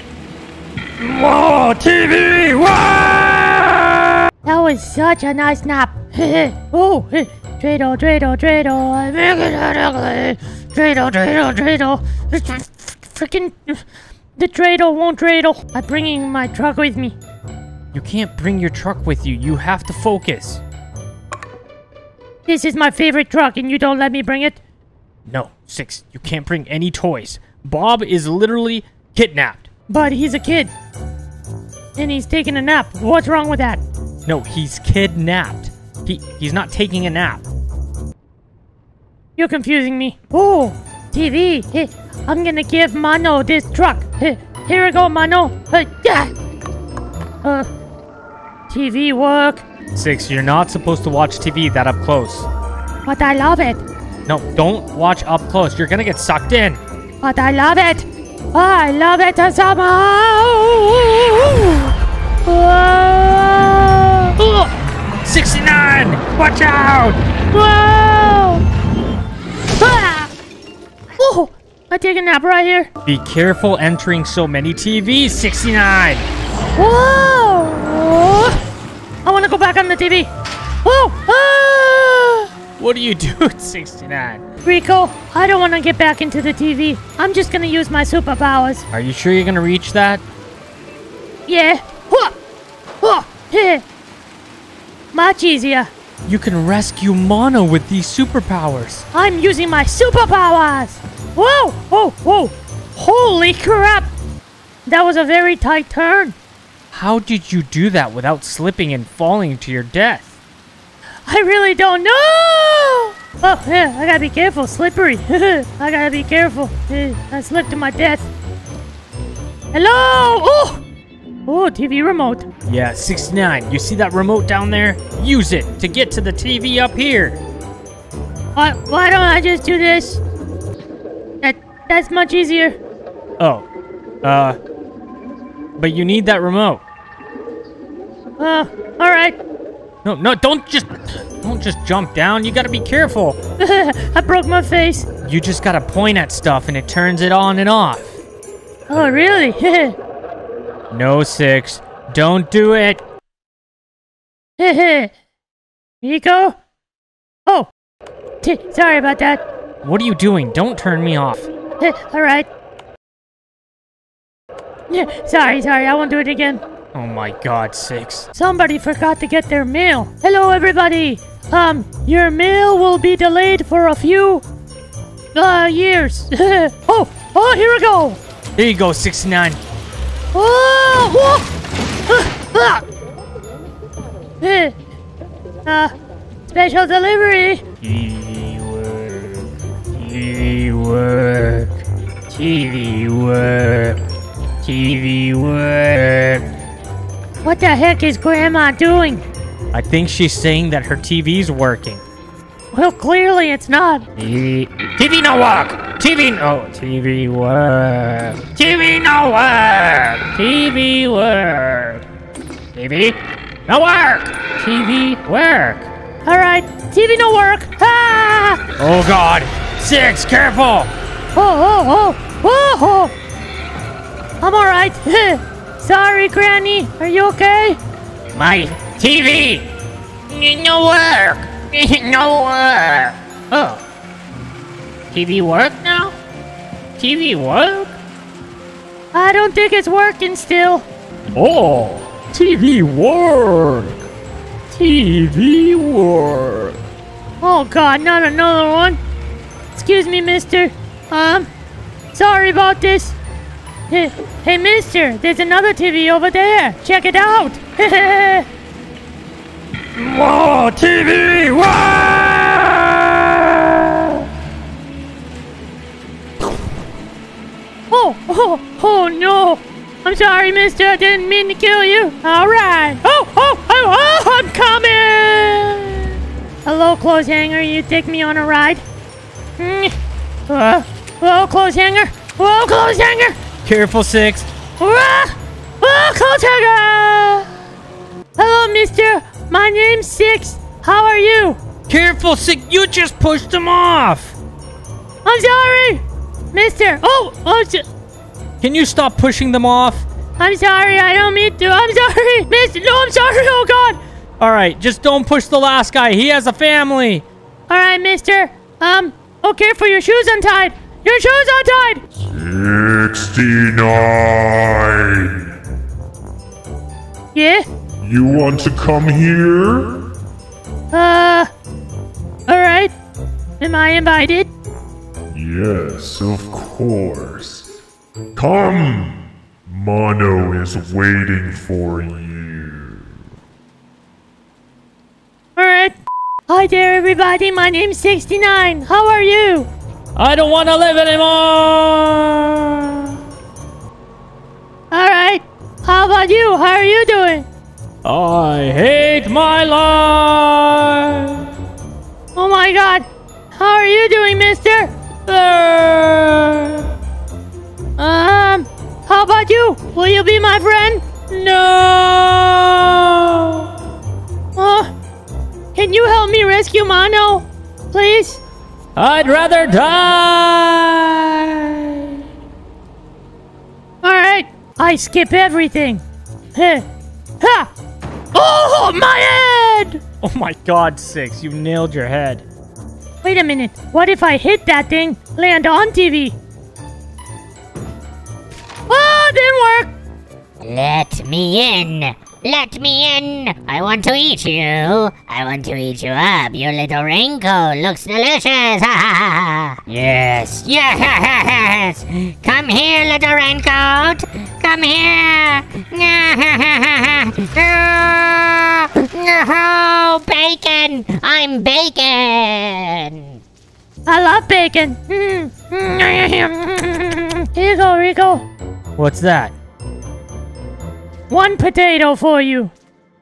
Whoa, TV! Whoa! That was such a nice nap. oh, dreidel, dreidel, dreidel, I make it out ugly. Dreidel, dreidel, dreidel. Freaking, the dreidel won't dreidel. I'm bringing my truck with me. You can't bring your truck with you. You have to focus. This is my favorite truck, and you don't let me bring it. No, Six, you can't bring any toys. Bob is literally kidnapped. But he's a kid, and he's taking a nap. What's wrong with that? No, he's kidnapped. He he's not taking a nap. You're confusing me. Oh, TV. Hey, I'm gonna give Mono this truck. Hey, here we go, Mono. Hey, yeah. Uh, TV work, Six, you're not supposed to watch TV that up close. but I love it. No, don't watch up close. You're gonna get sucked in. But I love it. I love it somehow. Whoa. 69! Watch out! Whoa. Ah. Oh, I take a nap right here. Be careful entering so many TVs, 69! Whoa! I want to go back on the TV. Whoa! Ah! What do you do at 69? Rico, I don't want to get back into the TV. I'm just gonna use my superpowers. Are you sure you're gonna reach that? Yeah. Whoa! Whoa! Heh. Much easier. You can rescue Mono with these superpowers. I'm using my superpowers. Whoa! Whoa! Whoa! Holy crap! That was a very tight turn. How did you do that without slipping and falling to your death? I really don't know. Oh, yeah, I gotta be careful. Slippery. I gotta be careful. I slipped to my death. Hello? Oh! Oh, TV remote. Yeah, 69. You see that remote down there? Use it to get to the TV up here. Why, why don't I just do this? That That's much easier. Oh. Uh. But you need that remote. Uh, alright. No, no, don't just don't just jump down. You gotta be careful. I broke my face. You just gotta point at stuff and it turns it on and off. Oh, really? No, Six. Don't do it. Rico? Oh, T- sorry about that. What are you doing? Don't turn me off. alright. Yeah, sorry, sorry, I won't do it again. Oh my god, Six. Somebody forgot to get their mail. Hello, everybody. Um, your mail will be delayed for a few, uh, years. oh, oh, here we go. There you go, 69. Oh, whoa. Ah, ah. Eh, uh, special delivery. TV work. TV work. TV work. TV work. What the heck is Grandma doing? I think she's saying that her TV's working. Well, clearly it's not. TV, TV no work. TV no. TV work. TV no work. TV work. TV no work. TV work. All right, TV no work. Ah! Oh God. Six, careful. Oh, oh, oh, oh, oh. I'm all right. Sorry, Granny. Are you okay? My TV. No work. No work. Oh. TV work now? TV work? I don't think it's working still. Oh, TV work. TV work. Oh God, not another one. Excuse me, mister. Um, sorry about this. Hey, hey, mister, there's another TV over there. Check it out. Whoa, TV! Oh, oh, oh no. I'm sorry, mister. I didn't mean to kill you. All right. Oh, oh, oh, oh, I'm coming. Hello, clothes hanger. You take me on a ride? Mm. Uh, hello, clothes hanger. Hello, clothes hanger. Careful, Six. Ah! Oh, clothes hanger. Hello, mister. My name's Six. How are you? Careful, Six. You just pushed him off. I'm sorry, Mister. Oh, oh, Can you stop pushing them off? I'm sorry. I don't mean to. I'm sorry, Mister. No, I'm sorry. Oh God. All right, just don't push the last guy. He has a family. All right, Mister. Um, okay, for your shoes untied. Your shoes untied. 69. Yeah. You want to come here? Uh. All right. Am I invited? Yes, of course. Come! Mono is waiting for you. All right. Hi there, everybody. My name's 69. How are you? I don't want to live anymore. All right. How about you? How are you doing? I hate my life. Oh my God. How are you doing, Mister? Um. How about you? Will you be my friend? No. Uh, can you help me rescue Mono, please? I'd rather die. All right. I skip everything. Heh. Ha! Oh, my head! Oh my god, Six, you nailed your head. Wait a minute. What if I hit that thing, land on TV? Oh, didn't work. Let me in! Let me in! I want to eat you! I want to eat you up! Your little raincoat looks delicious! Ha ha ha! Yes! Yes! Come here, little raincoat! Come here! No! Bacon! I'm bacon! I love bacon. Here you go, Rico. What's that? One potato for you.